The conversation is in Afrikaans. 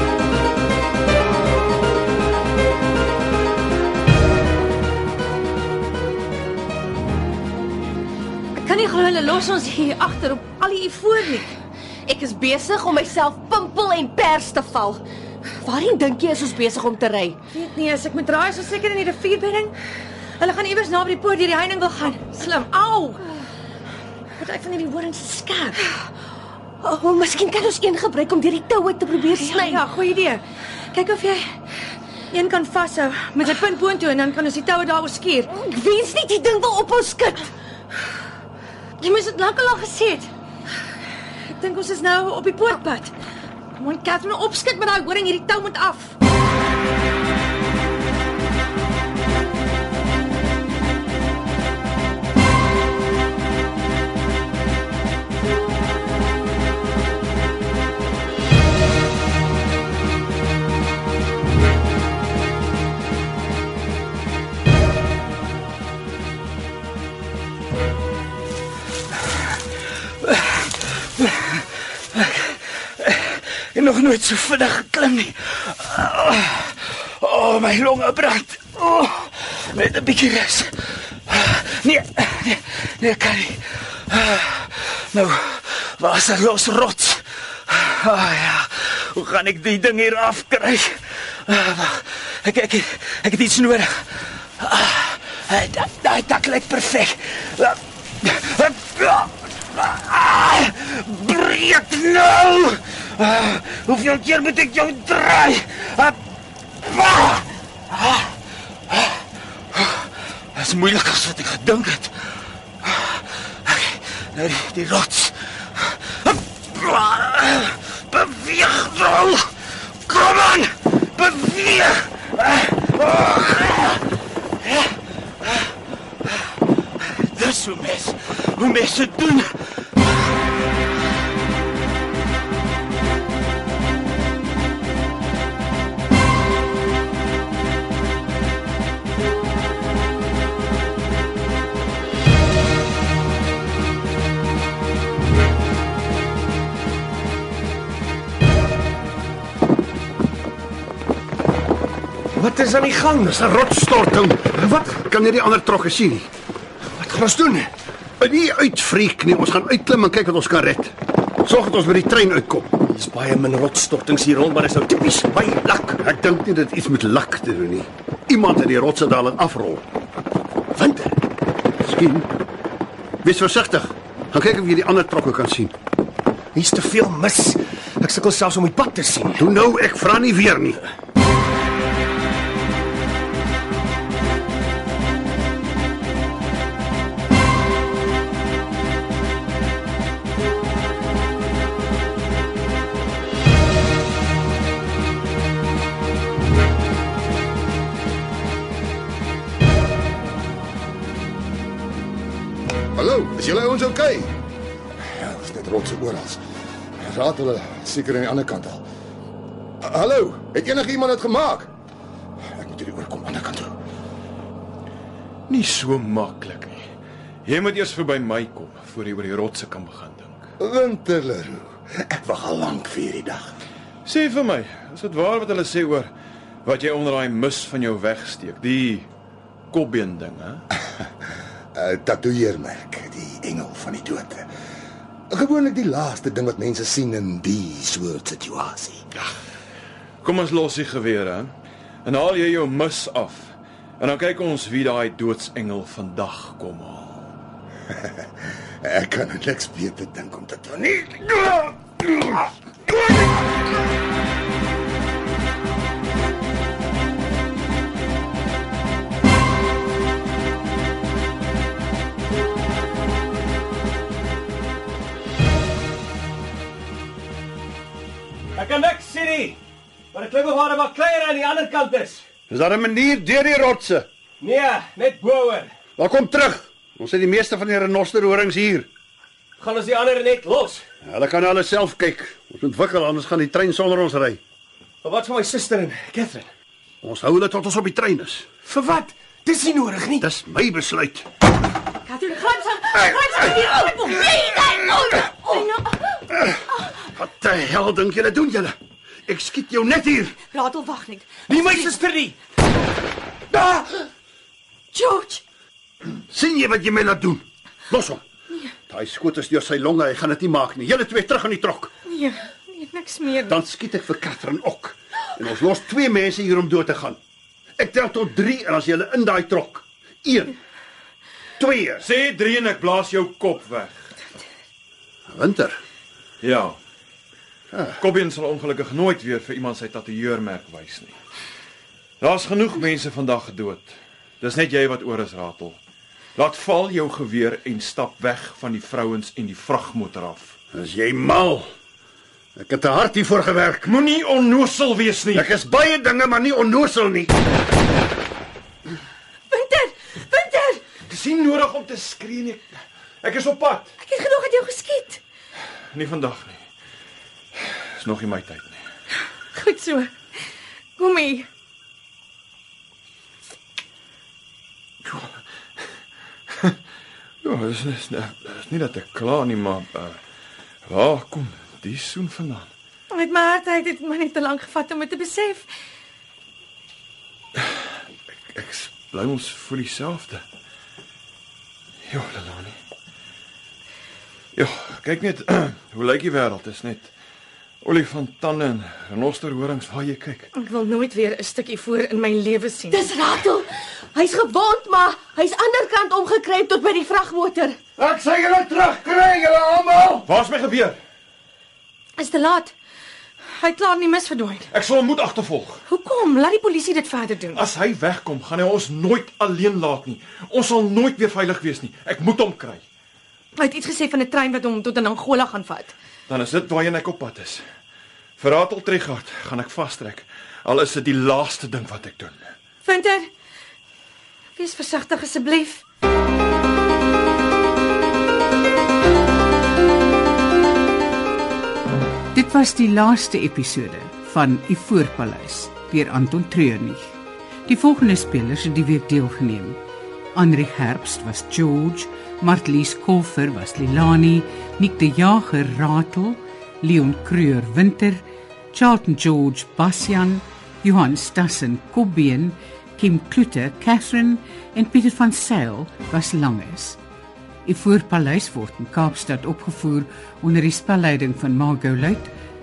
Ek kan nie glo hulle los ons hier agter op al die ivoor nie. Ek is besig om myself pimpel en pers te val. Waarheen dink jy is ons besig om te ry? Weet nie as ek moet draai is ons seker in die rivierbedding. Hulle gaan iewers naby die poort deur die heining wil gaan. Slim. Au. Wat ek van hierdie horings is skerp. O, oh, miskien kan ons een gebruik om deur die toue te probeer Ja, sny. ja, goeie idee. Kyk of jy een kan vashou met 'n punt boontoe en dan kan ons die toue daaroor skuur. Ek wens nie die ding wil op ons skud. Jy moes dit lankal al gesê het. Ek dink ons is nou op die poortpad. Kom aan, Katherine, opskik met daai horing, hierdie tou moet af. Ek het nog nooit so vinnig geklim nie. O, oh, my longe brand. O, oh, net 'n bietjie rus. Nee, nee, nee, kan nie. Nou, was er los rots. O oh, ja, hoe gaan ek die ding hier afkry? Ah, wag, Ek ek ek het iets nodig. Ah, Daai daai tak lyk perfek. Ah, ah, ah, Breek nou! Ah, Hoeveel keer moet ek jou draai? Ah, ah, ah, ah. Dit is moeiliker as wat ek gedink het. Okay, nou die, die rots. Ah, Beweeg nou! Kom aan! Beweeg! Ah, ah. Dis eh. hoe mens, hoe mens dit doen. Wat is aan die gang? Dis 'n rotstorting. Wat Kan jy die ander trokke sien nie? wat gaan ons doen? En nie uitvreek nie. Nee, Ons gaan uitklim en kyk wat ons kan red. Sorg dat ons by die trein uitkom. Dis baie min rotsstortings hier rond, maar dis nou tipies my lak. Ek dink nie dit iets met lak te doen nie. Iemand het die rotse daal en afrol. Winter. Skien. Wees versigtig. Gaan kyk of jy die ander trokke kan sien. Hier's te veel mis. Ek sukkel selfs om die pad te sien. Doen nou, ek vra nie weer nie. Hallo, is julle ouens oukei? Okay? Ja, dis net rotse oral. Raad hulle seker aan die ander kant al. A- Hallo, het enigiemand dit gemaak? Ek moet hierdie oorkom aan die ander kant toe. Nie so maklik nie. Jy moet eers verby my kom voor jy oor die rotse kan begin dink. Winterleroe. Ek wag al lank vir hierdie dag. Sê vir my, is dit waar wat hulle sê oor wat jy onder daai mis van jou wegsteek? Die kopbeen ding, hè? 'n Tatoeëermerk, die engel van die dood. Gewoonlik die laaste ding wat mense sien in die soort situasie. Kom ons los die geweer, hè? En haal jy jou mis af. En dan kyk ons wie daai doodsengel vandag kom haal. Ek kan aan niks beter dink om te doen nie. Ek kan niks sien nie. Maar die klipbewaarder wat kleiner aan die ander kant is. Is daar 'n manier deur die rotse? Nee, net boer. Maar kom terug. Ons het die meeste van die renosterhorings hier. Gaan ons die ander net los. Hulle kan hulle self kyk. Ons moet wikkel anders gaan die trein sonder ons ry. Maar wat van my suster en Catherine? Ons hou hulle tot ons op die trein is. Vir wat? Dis nie nodig nie. Dis my besluit. Katrin, gaan sy. Gaan sy hier op. Nee, nee, nee. Wat die hel dink julle doen julle? Ek skiet jou net hier. Laat hom wag net. Nie my suster nie. Da! George, Sien jy wat jy my laat doen? Los hom. Daai skoot is deur sy longe, hy gaan dit nie maak nie. Julle twee terug aan die trok. nee, nee, niks meer. Dan skiet ek vir Katherine ook. En ons los twee mense hier om dood te gaan. Ek tel tot 3 en as jy hulle in daai trok. 1 2 Sê 3 en ek blaas jou kop weg. Winter. Ja. Kopbeen sal ongelukkig nooit weer vir iemand sy tatoeëermerk wys nie. Daar's genoeg mense vandag gedood. Dis net jy wat oor is ratel. Laat val jou geweer en stap weg van die vrouens en die vragmotor af. As jy mal. Ek het te hard hiervoor gewerk. Moenie onnosel wees nie. Ek is baie dinge, maar nie onnosel nie. Winter, Winter. Ek sien nodig om te skree nie. Ek is op pad. Ek het genoeg aan jou geskiet. Nie vandag nie. Is nog nie my tyd nie. Goed so. Kom hier. Ja, dis dis, dis nie dat ek kla nie, maar uh, waar kom die soen vandaan? Met my hart het dit my net te lank gevat om dit te besef. Ek s- bly ons voel dieselfde. Ja, Lelani. Ja, kyk net hoe lyk die wêreld. Dit is net olifantande en renosterhorings waar jy kyk. Ek wil nooit weer 'n stukkie voor in my lewe sien. Dis Ratel. Hy's gewond, maar hy's anderkant omgekruip tot by die vragmotor. Ek sê julle terugkry julle almal. Waar's my geweer? is te laat. Hy het klaar nie mis verdwyn. Ek sal hom moet agtervolg. Hoekom? Laat die polisie dit verder doen. As hy wegkom, gaan hy ons nooit alleen laat nie. Ons sal nooit weer veilig wees nie. Ek moet hom kry. Hy het iets gesê van 'n trein wat hom tot in Angola gaan vat. Dan is dit waarheen ek op pad is. Verraad al Tregard, gaan ek vastrek. Al is dit die laaste ding wat ek doen. Winter, wees versigtig asseblief. Dit was die laaste episode van Die Voorpaleis deur Anton Treurnig. Die volgende spelers het die week deelgeneem. Anri Herbst was George, Martlies Kolfer was Lilani, Nick de Jager Ratel, Leon Creur Winter, Charlton George Bastian, Johan Stassen, Kobbeen, Kim Klute, Catherine en Pieter van Sail was langes. Die voorpaleis word in Kaapstad opgevoer onder die spelleiding van Margot Luit